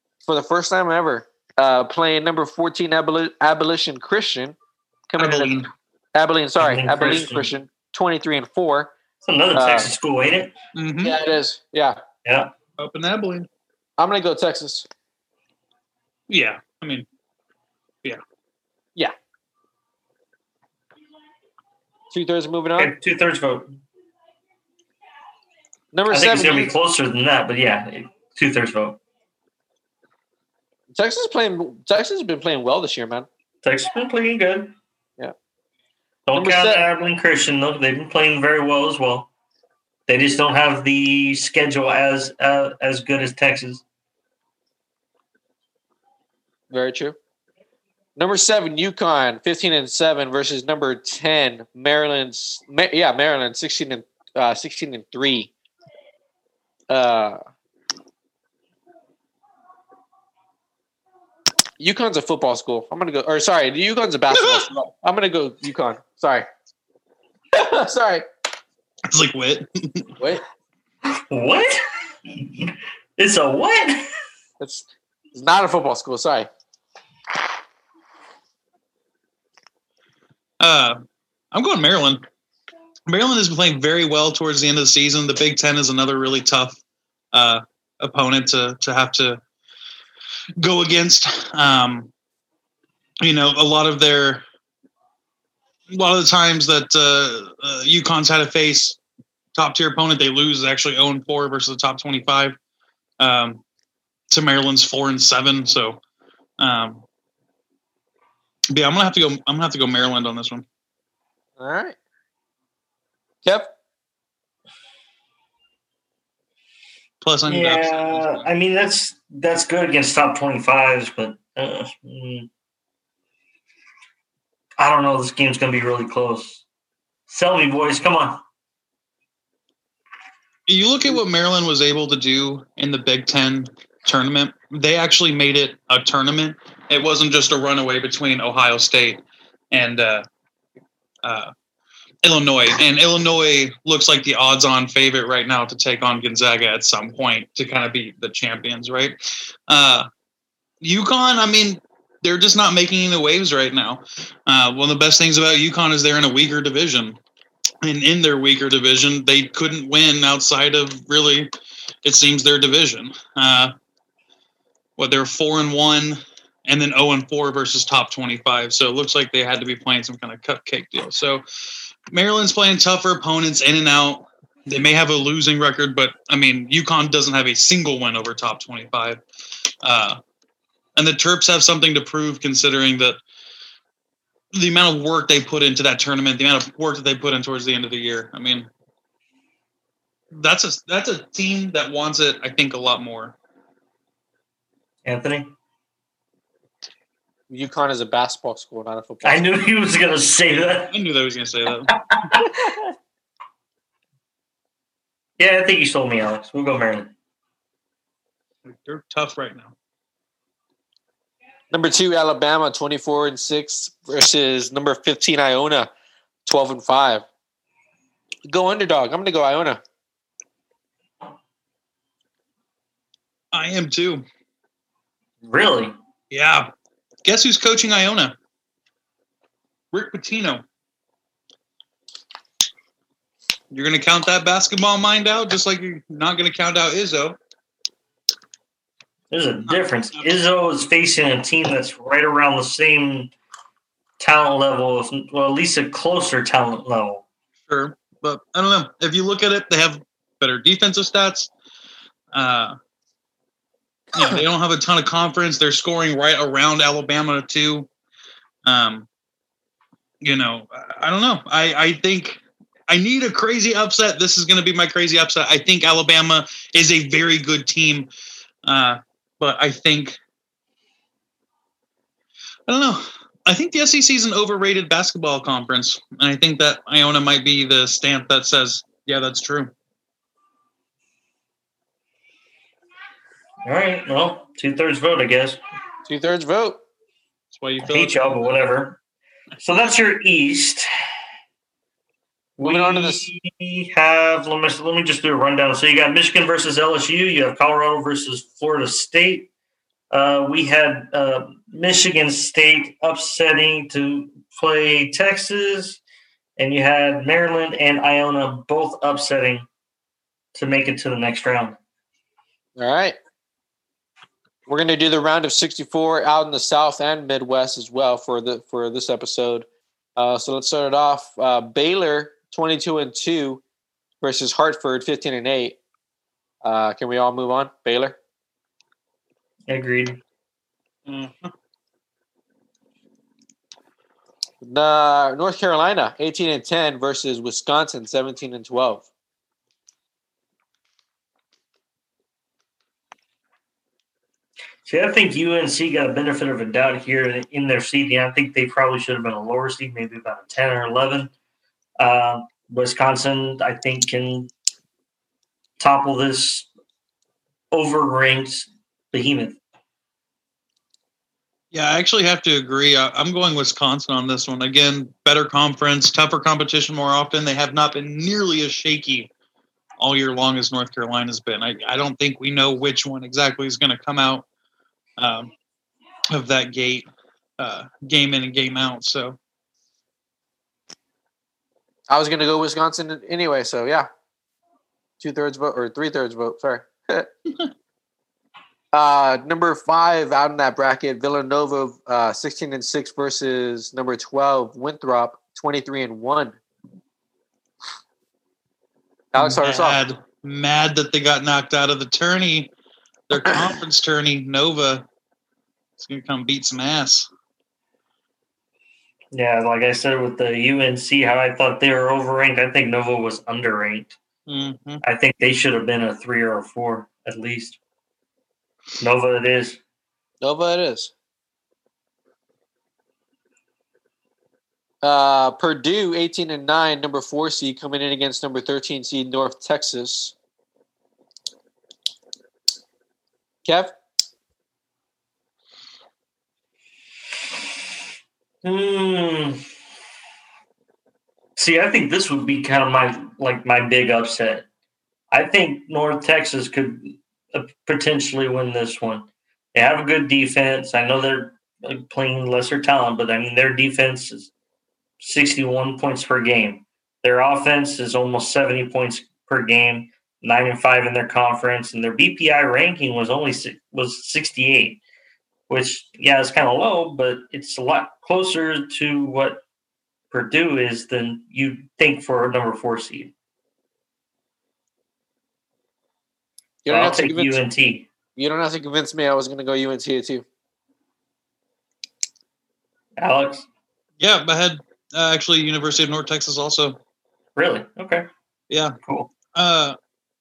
for the first time ever. Uh, playing number 14, Aboli- Abolition Christian, coming in Abilene. at Abilene. Sorry, Abilene Abilene, Christian. Christian. 23 and four. It's another Uh, Texas school, ain't it? Mhm. Yeah, it is. Yeah, Yeah. Up in Abilene. I'm gonna go Texas. Yeah. I mean, yeah. Yeah. Two thirds. Moving on. Okay, two thirds vote. Number I think it's going to be closer than that, but yeah, two thirds vote. Texas playing. Texas has been playing well this year, man. Texas been playing good. Yeah. Don't Number count. Abilene Christian. Though they've been playing very well as well. They just don't have the schedule as uh, as good as Texas. Very true. Number seven, UConn, fifteen and seven versus number ten, Maryland's. Ma- yeah, Maryland, sixteen and uh, sixteen and three. Uh, UConn's a football school. I'm gonna go. Or sorry, UConn's a basketball school. I'm gonna go UConn. Sorry. sorry. It's like wit. Wait, What? it's a what? it's it's not a football school. Sorry. Uh, I'm going Maryland. Maryland has been playing very well towards the end of the season. The Big Ten is another really tough uh, opponent to to have to go against. Um, you know, a lot of their a lot of the times that uh, uh, UConn's had to face top tier opponent, they lose is actually 0 4 versus the top 25. Um, to Maryland's four and seven. So, um, yeah, I'm gonna have to go. I'm gonna have to go Maryland on this one. All right. Kev. Plus, I Yeah, upset. I mean that's that's good against top twenty fives, but uh, mm, I don't know. This game's gonna be really close. Sell me, boys. Come on. You look at what Maryland was able to do in the Big Ten tournament. They actually made it a tournament. It wasn't just a runaway between Ohio State and uh, uh, Illinois. And Illinois looks like the odds-on favorite right now to take on Gonzaga at some point to kind of be the champions, right? Uh, UConn, I mean, they're just not making any waves right now. Uh, one of the best things about UConn is they're in a weaker division and in their weaker division, they couldn't win outside of really, it seems, their division. Uh, what they're four and one, and then zero and four versus top twenty-five. So it looks like they had to be playing some kind of cupcake deal. So Maryland's playing tougher opponents in and out. They may have a losing record, but I mean, UConn doesn't have a single win over top twenty-five. Uh, and the Terps have something to prove, considering that the amount of work they put into that tournament, the amount of work that they put in towards the end of the year. I mean, that's a that's a team that wants it. I think a lot more. Anthony, UConn is a basketball school, not a football. School. I knew he was gonna say that. I knew that was going to say that. Yeah, I think you sold me, Alex. We'll go Maryland. They're tough right now. Number two, Alabama, 24 and 6 versus number 15, Iona, 12 and 5. Go underdog. I'm going to go Iona. I am too. Really? Yeah. Guess who's coaching Iona? Rick Pitino. You're going to count that basketball mind out, just like you're not going to count out Izzo. There's a difference. Izzo is facing a team that's right around the same talent level, if- well, at least a closer talent level. Sure, but I don't know. If you look at it, they have better defensive stats. Uh, you know, they don't have a ton of confidence. They're scoring right around Alabama too. Um, you know, I- I don't know. I I think I need a crazy upset. This is going to be my crazy upset. I think Alabama is a very good team, uh, but I think I don't know. I think the SEC is an overrated basketball conference, and I think that Iona might be the stamp that says, "Yeah, that's true." All right. Well, two thirds vote, I guess. Two thirds vote. That's why you I hate y'all, but whatever. So that's your East. Moving on to this- We have let me let me just do a rundown. So you got Michigan versus LSU. You have Colorado versus Florida State. Uh, we had uh, Michigan State upsetting to play Texas, and you had Maryland and Iona both upsetting to make it to the next round. All right. We're going to do the round of 64 out in the South and Midwest as well for the for this episode. Uh, so let's start it off. Uh, Baylor 22 and 2 versus Hartford 15 and 8. Uh, can we all move on? Baylor. Agreed. Mhm. The North Carolina, 18 and 10 versus Wisconsin, 17 and 12. See, I think UNC got a benefit of a doubt here in their seeding. I think they probably should have been a lower seed, maybe about a 10 or 11. Uh, Wisconsin, I think, can topple this overranked behemoth. Yeah, I actually have to agree. I'm going Wisconsin on this one. Again, better conference, tougher competition more often. They have not been nearly as shaky all year long as North Carolina's been. I, I don't think we know which one exactly is going to come out um, of that gate, uh, game in and game out. So I was going to go Wisconsin anyway, so yeah. Two thirds vote or three thirds vote. Sorry. uh, number five out in that bracket, Villanova, uh, 16 and 6 versus number 12, Winthrop, 23 and 1. Alex, mad, mad that they got knocked out of the tourney, their conference tourney. Nova is going to come beat some ass. Yeah, like I said with the UNC, how I thought they were overranked. I think Nova was underranked. hmm I think they should have been a three or a four at least. Nova, it is. Nova it is. Uh, Purdue, 18 and 9, number four seed, coming in against number 13 seed, North Texas. Kev? Hmm. See, I think this would be kind of my like my big upset. I think North Texas could uh, potentially win this one. They have a good defense. I know they're playing lesser talent, but I mean their defense is 61 points per game. Their offense is almost 70 points per game, nine and five in their conference, and their BPI ranking was only was 68, which yeah, is kind of low, but it's a lot closer to what Purdue is than you think for a number four seed. You don't, I'll have to take convince, UNT. you don't have to convince me I was going to go UNT too. Alex, Yeah, I had uh, actually University of North Texas also. really? Okay, Yeah, cool. uh,